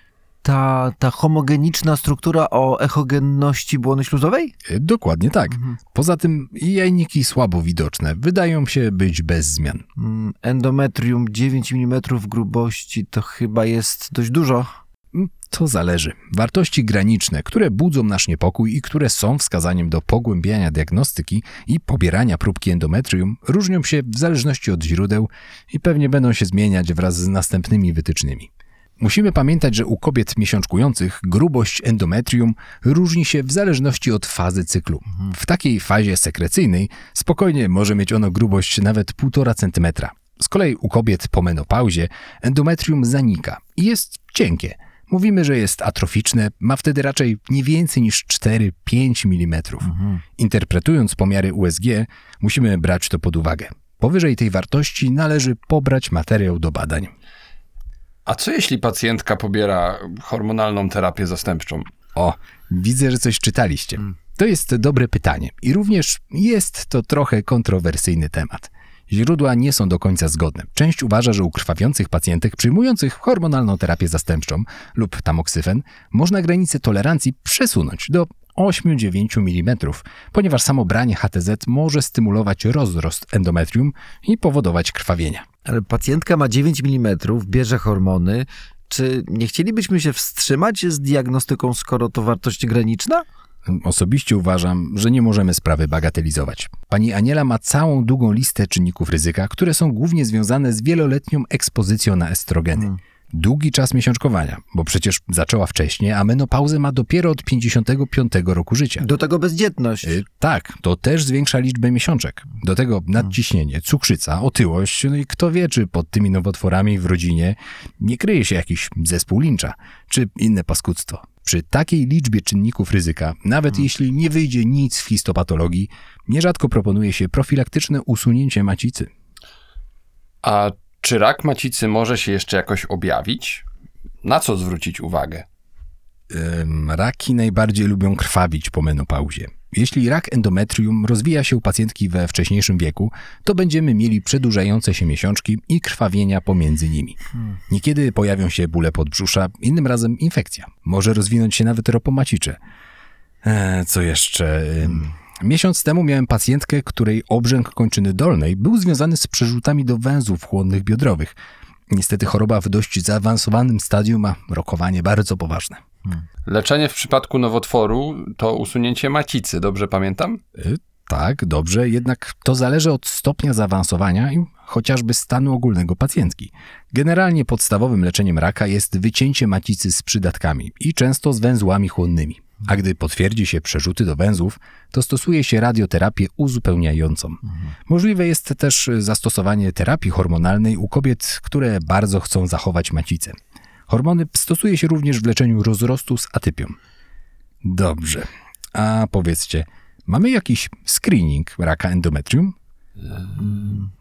Ta, ta homogeniczna struktura o echogenności błony śluzowej? Y, Dokładnie tak. Poza tym jajniki słabo widoczne. Wydają się być bez zmian. Mm, Endometrium 9 mm grubości to chyba jest dość dużo. Mm, To zależy. Wartości graniczne, które budzą nasz niepokój i które są wskazaniem do pogłębiania diagnostyki i pobierania próbki endometrium, różnią się w zależności od źródeł i pewnie będą się zmieniać wraz z następnymi wytycznymi. Musimy pamiętać, że u kobiet miesiączkujących grubość endometrium różni się w zależności od fazy cyklu. W takiej fazie sekrecyjnej spokojnie może mieć ono grubość nawet 1,5 cm. Z kolei u kobiet po menopauzie endometrium zanika i jest cienkie. Mówimy, że jest atroficzne, ma wtedy raczej nie więcej niż 4-5 mm. Interpretując pomiary USG, musimy brać to pod uwagę. Powyżej tej wartości należy pobrać materiał do badań. A co jeśli pacjentka pobiera hormonalną terapię zastępczą? O, widzę, że coś czytaliście. To jest dobre pytanie i również jest to trochę kontrowersyjny temat. Źródła nie są do końca zgodne. Część uważa, że u krwawiących pacjentek przyjmujących hormonalną terapię zastępczą lub tamoksyfen można granicę tolerancji przesunąć do 8-9 mm, ponieważ samo branie HTZ może stymulować rozrost endometrium i powodować krwawienia. Ale pacjentka ma 9 mm, bierze hormony. Czy nie chcielibyśmy się wstrzymać z diagnostyką, skoro to wartość graniczna? Osobiście uważam, że nie możemy sprawy bagatelizować. Pani Aniela ma całą długą listę czynników ryzyka, które są głównie związane z wieloletnią ekspozycją na estrogeny. Długi czas miesiączkowania, bo przecież zaczęła wcześniej, a menopauzę ma dopiero od 55 roku życia. Do tego bezdzietność. Y, Tak, to też zwiększa liczbę miesiączek. Do tego nadciśnienie, cukrzyca, otyłość, no i kto wie, czy pod tymi nowotworami w rodzinie nie kryje się jakiś zespół lincza, czy inne paskudztwo. Przy takiej liczbie czynników ryzyka, nawet jeśli nie wyjdzie nic w histopatologii, nierzadko proponuje się profilaktyczne usunięcie macicy. A czy rak macicy może się jeszcze jakoś objawić? Na co zwrócić uwagę? Raki najbardziej lubią krwawić po menopauzie. Jeśli rak endometrium rozwija się u pacjentki we wcześniejszym wieku, to będziemy mieli przedłużające się miesiączki i krwawienia pomiędzy nimi. Niekiedy pojawią się bóle podbrzusza, innym razem infekcja. Może rozwinąć się nawet ropomacicze. E, co jeszcze? Miesiąc temu miałem pacjentkę, której obrzęk kończyny dolnej był związany z przerzutami do węzłów chłonnych biodrowych. Niestety choroba w dość zaawansowanym stadium, a rokowanie bardzo poważne. Leczenie w przypadku nowotworu to usunięcie macicy, dobrze pamiętam? Y, Tak, dobrze, jednak to zależy od stopnia zaawansowania i chociażby stanu ogólnego pacjentki. Generalnie podstawowym leczeniem raka jest wycięcie macicy z przydatkami i często z węzłami chłonnymi. A gdy potwierdzi się przerzuty do węzłów, to stosuje się radioterapię uzupełniającą. Możliwe jest też zastosowanie terapii hormonalnej u kobiet, które bardzo chcą zachować macicę. Hormony stosuje się również w leczeniu rozrostu z atypią. Dobrze. A powiedzcie, mamy jakiś screening raka endometrium?